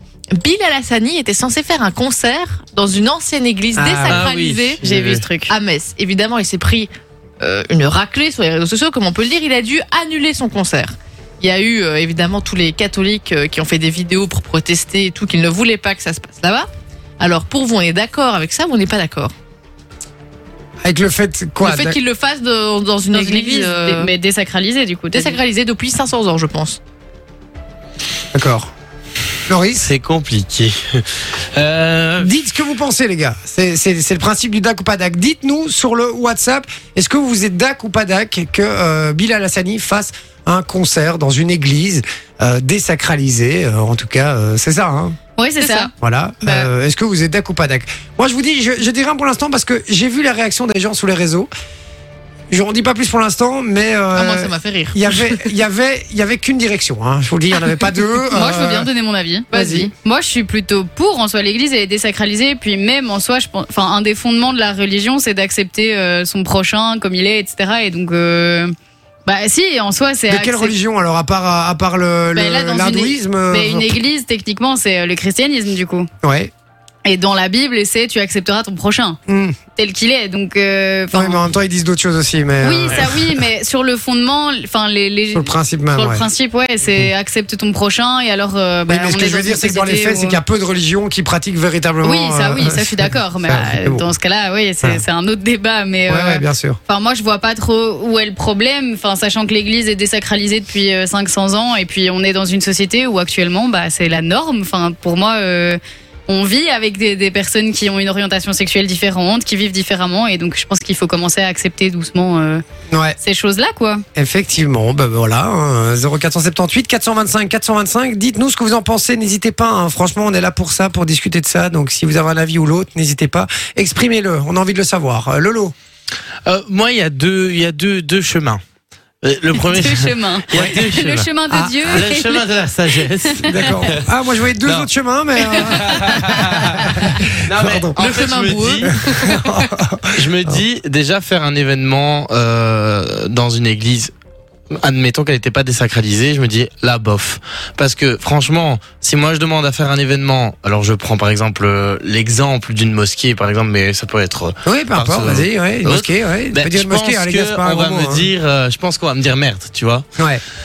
Bill Alassani était censé faire un concert dans une ancienne église Ah, désacralisée ah oui, j'ai vu ce truc. à Metz. Évidemment, il s'est pris euh, une raclée sur les réseaux sociaux, comme on peut le dire. Il a dû annuler son concert. Il y a eu euh, évidemment tous les catholiques euh, qui ont fait des vidéos pour protester et tout, qu'ils ne voulaient pas que ça se passe là-bas. Alors, pour vous, on est d'accord avec ça ou on n'est pas d'accord Avec le fait quoi Le fait d'ac- qu'il le fasse de- dans une Dans une église, église, euh, dé- mais désacralisée du coup. t'as dit. désacralisée depuis 500 ans, je pense. D'accord. Loris, C'est compliqué. Euh, dites ce que vous pensez, les gars. C'est c'est- c'est le principe du DAC ou pas DAC. Dites-nous sur le WhatsApp, est-ce que vous êtes DAC ou pas DAC que euh, Bilal Hassani fasse un concert dans une église euh, désacralisée Euh, En tout cas, euh, c'est ça. Hein Oui, c'est C'est ça. ça. voilà. Bah. Euh, Est-ce que vous êtes d'accord ou pas d'accord Moi, je vous dis, je, je dis rien pour l'instant parce que j'ai vu la réaction des gens sur les réseaux. Je n'en dis pas plus pour l'instant, mais euh, Ah, moi, ça m'a fait rire. il y avait, il y avait, il y avait qu'une direction. Hein. Je vous le dis, il n'y en avait pas deux. Moi, je veux Euh, bien donner mon avis. Vas-y. Moi, je suis plutôt pour. En soi, l'Église elle est désacralisée, puis même en soi, je pense. Enfin, un des fondements de la religion, c'est d'accepter euh, son prochain comme il est, etc. Et donc, euh, bah si, en soi, c'est. De quelle accept- religion alors à part à part le Bah, le- là, dans une- l'hindouisme Mais euh, une Église, techniquement, c'est euh, le christianisme du coup. Ouais. Et dans la Bible, c'est tu accepteras ton prochain Hmm. tel qu'il est. Donc, euh, Non, enfin, mais en même temps ils disent d'autres choses aussi, mais oui, euh, ça oui, mais sur le fondement, enfin les, les- sur le principe même. sur le ouais. Mm-hmm. principe, ouais, c'est accepte ton prochain et alors. euh, Oui, bah, mais ce on que est je veux une dire, c'est que dans les société faits, où- c'est qu'il y a peu de religions qui pratiquent véritablement. Oui, ça, oui, euh, ça, je suis d'accord. Mais ça, bah, c'est bon. dans ce cas-là, oui, c'est Ouais. c'est un autre débat. Mais Ouais, euh, ouais, bien sûr. enfin, moi, je vois pas trop où est le problème. Enfin, sachant que l'Église est désacralisée depuis euh, 500 ans, et puis on est dans une société où actuellement, bah, c'est la norme. Enfin, pour moi. euh, on vit avec des, des personnes qui ont une orientation sexuelle différente, qui vivent différemment, et donc je pense qu'il faut commencer à accepter doucement euh, Ouais, ces choses-là, quoi. effectivement. Ben voilà, hein, 0478 425 425. Dites-nous ce que vous en pensez. N'hésitez pas. hein. Franchement, on est là pour ça, pour discuter de ça. Donc, si vous avez un avis ou l'autre, n'hésitez pas. Exprimez-le. On a envie de le savoir. Euh, Lolo. euh, moi, il y a deux, il y a deux, deux chemins. Euh, Le premier, Deux chemins. il y a deux Le chemins. chemin de Ah, Dieu. Le chemin de la sagesse. D'accord. Ah, moi, je voyais deux Non. autres chemins, mais. euh, Non, mais Pardon. en Le fait, chemin je me boueux. dis- Je me dis, déjà faire un événement euh, dans une église, admettons qu'elle n'était pas désacralisée, je me dis, la bof. Parce que franchement, si moi je demande à faire un événement, alors je prends par exemple euh, l'exemple d'une mosquée, par exemple, mais ça peut être... euh, Oui, peu importe, Parce- vas-y, ouais, une Autre- mosquée, ouais. ben, Faut dire je une pense mosquée, hein, les gars, c'est pas un qu'on gros va mot. me hein. dire, euh, je pense qu'on va me dire merde, tu vois. Ouais.